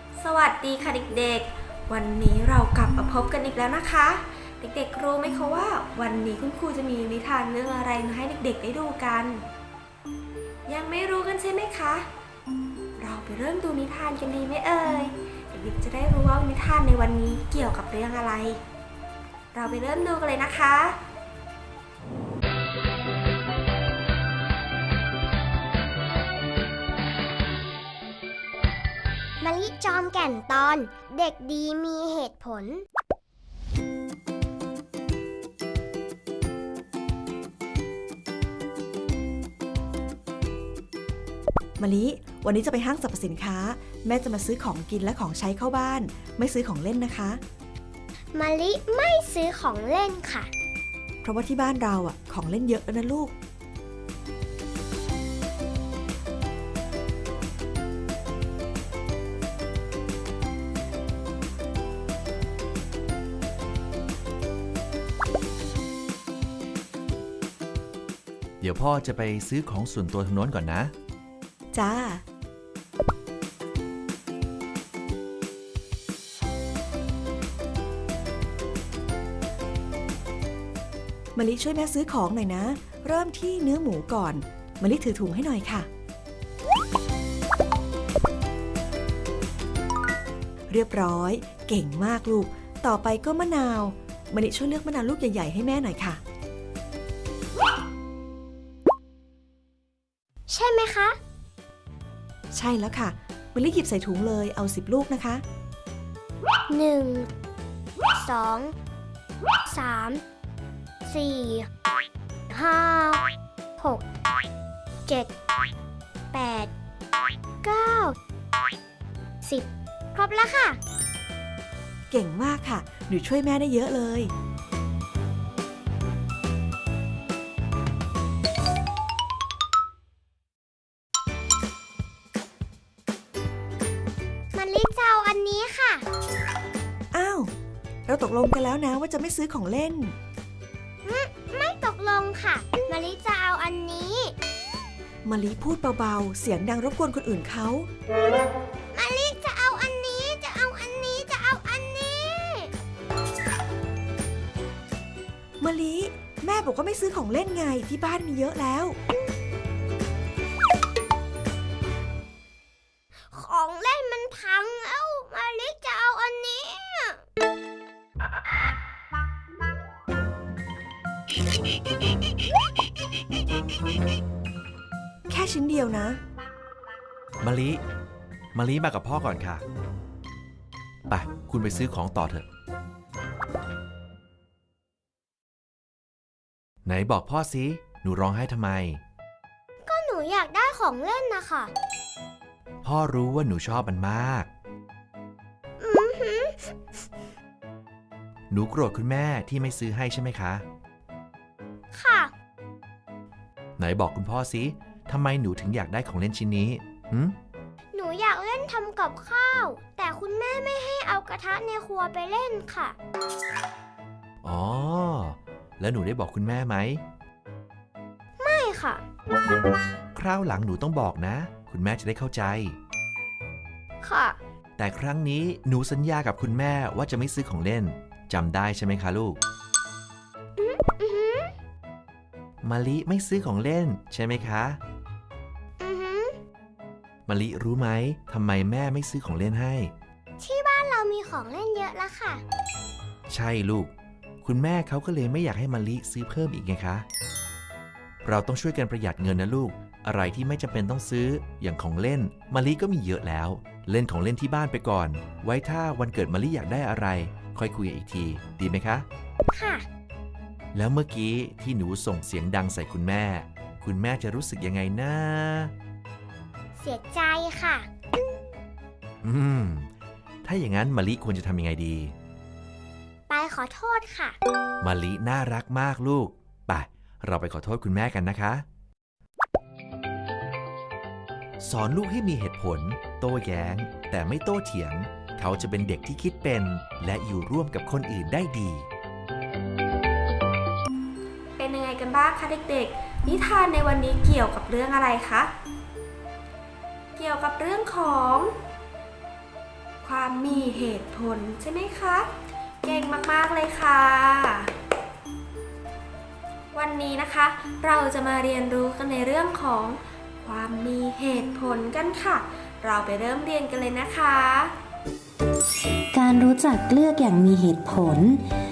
สวัสดีค่ะเด็กๆ วันนี้เรากลับมาพบกันอีกแล้วนะคะ เด็กๆรู้ไหมคะว่า วันนี้คุณครูจะมีนิทานเรื่องอะไรมาให้เด็กๆได้ดูกัน ยังไม่รู้กันใช่ไหมคะ เราไปเริ่มดูนิทานกันดีไหมเอ่ยเด็กๆจะได้รู้ว่านิทานในวันนี้เกี่ยวกับเรื่องอะไร เราไปเริ่มดูกันเลยนะคะมะลิจอมแก่นตอน เด็กดีมีเหตุผลมะลิ วันนี้จะไปห้างสรรพสินค้า แม่จะมาซื้อของกินและของใช้เข้าบ้าน ไม่ซื้อของเล่นนะคะ มะลิไม่ซื้อของเล่นค่ะ เพราะว่าที่บ้านเราอะของเล่นเยอะแล้วนะลูก เดี๋ยวพ่อจะไปซื้อของส่วนตัวทางโน้นก่อนนะ จ้า มะลิช่วยแม่ซื้อของหน่อยนะ เริ่มที่เนื้อหมูก่อนมะลิถือถุงให้หน่อยค่ะ เรียบร้อย เก่งมากลูก ต่อไปก็มะนาวมะลิช่วยเลือกมะนาวลูกใหญ่ๆให้แม่หน่อยค่ะ ใช่ไหมคะ ใช่แล้วค่ะมะลิหยิบใส่ถุงเลยเอาสิบลูกนะคะหนึ่งสองสาม สี่ห้าหกเจ็ดแปดเก้าสิบครบแล้วค่ะ เก่งมากค่ะ หนูช่วยแม่ได้เยอะเลยมะลิจะเอาอันนี้ค่ะ อ้าว เราตกลงกันแล้วนะว่าจะไม่ซื้อของเล่นไม่ตก ลงค่ะมะลิจะเอาอันนี้มะลิพูดเบาๆ เสียงดังรบกวนคนอื่นเขามะลิจะเอาอันนี้จะเอาอันนี้จะเอาอันนี้มะลิแม่บอกว่าไม่ซื้อของเล่นไงที่บ้านมีเยอะแล้ว ชิ้นเดียวนะ มะลิมะลิมากับพ่อก่อนค่ะ ไป คุณไปซื้อของต่อเถอะ ไหนบอกพ่อสิ หนูร้องไห้ทำไม ก็หนูอยากได้ของเล่นนะคะ พ่อรู้ว่าหนูชอบมันมากอือหือหนูโกรธคุณแม่ที่ไม่ซื้อให้ใช่ไหมคะ ค่ะ ไหนบอกคุณพ่อสิ ทำไมหนูถึงอยากได้ของเล่นชิ้นนี้หืมหนูอยากเล่นทำกับข้าว แต่คุณแม่ไม่ให้เอากระทะในครัวไปเล่นค่ะ อ๋อ แล้วหนูได้บอกคุณแม่ไหม ไม่ค่ะ คราวหลังหนูต้องบอกนะ คุณแม่จะได้เข้าใจ ค่ะ แต่ครั้งนี้หนูสัญญากับคุณแม่ว่าจะไม่ซื้อของเล่นจำได้ใช่ไหมคะลูกอือหือมะลิไม่ซื้อของเล่นใช่ไหมคะอือหือ มะลิรู้ไหมทำไมแม่ไม่ซื้อของเล่นให้ ที่บ้านเรามีของเล่นเยอะแล้วค่ะ ใช่ลูก คุณแม่เขาก็เลยไม่อยากให้มะลิซื้อเพิ่มอีกไงคะ เราต้องช่วยกันประหยัดเงินนะลูก อะไรที่ไม่จำเป็นต้องซื้ออย่างของเล่นมะลิก็มีเยอะแล้ว เล่นของเล่นที่บ้านไปก่อน ไว้ถ้าวันเกิดมะลิอยากได้อะไร ค่อยคุยกันอีกที ดีไหมคะ ค่ะ แล้วเมื่อกี้ที่หนูส่งเสียงดังใส่คุณแม่ คุณแม่จะรู้สึกยังไงนะเสียใจค่ะ อืม ถ้าอย่างนั้นมะลิควรจะทำยังไงดี ไปขอโทษค่ะ มะลิน่ารักมากลูก ไป เราไปขอโทษคุณแม่กันนะคะ สอนลูกให้มีเหตุผล โต้แย้ง แต่ไม่โต้เถียง เขาจะเป็นเด็กที่คิดเป็น และอยู่ร่วมกับคนอื่นได้ดี เป็นยังไงกันบ้างคะเด็กๆ นิทานในวันนี้เกี่ยวกับเรื่องอะไรคะ เกี่ยวกับเรื่องของ ความมีเหตุผลใช่ไหมคะ เก่งมากๆเลยค่ะ วันนี้นะคะ เราจะมาเรียนรู้กันในเรื่องของ ความมีเหตุผลกันค่ะ เราไปเริ่มเรียนกันเลยนะคะ การรู้จักเลือกอย่างมีเหตุผล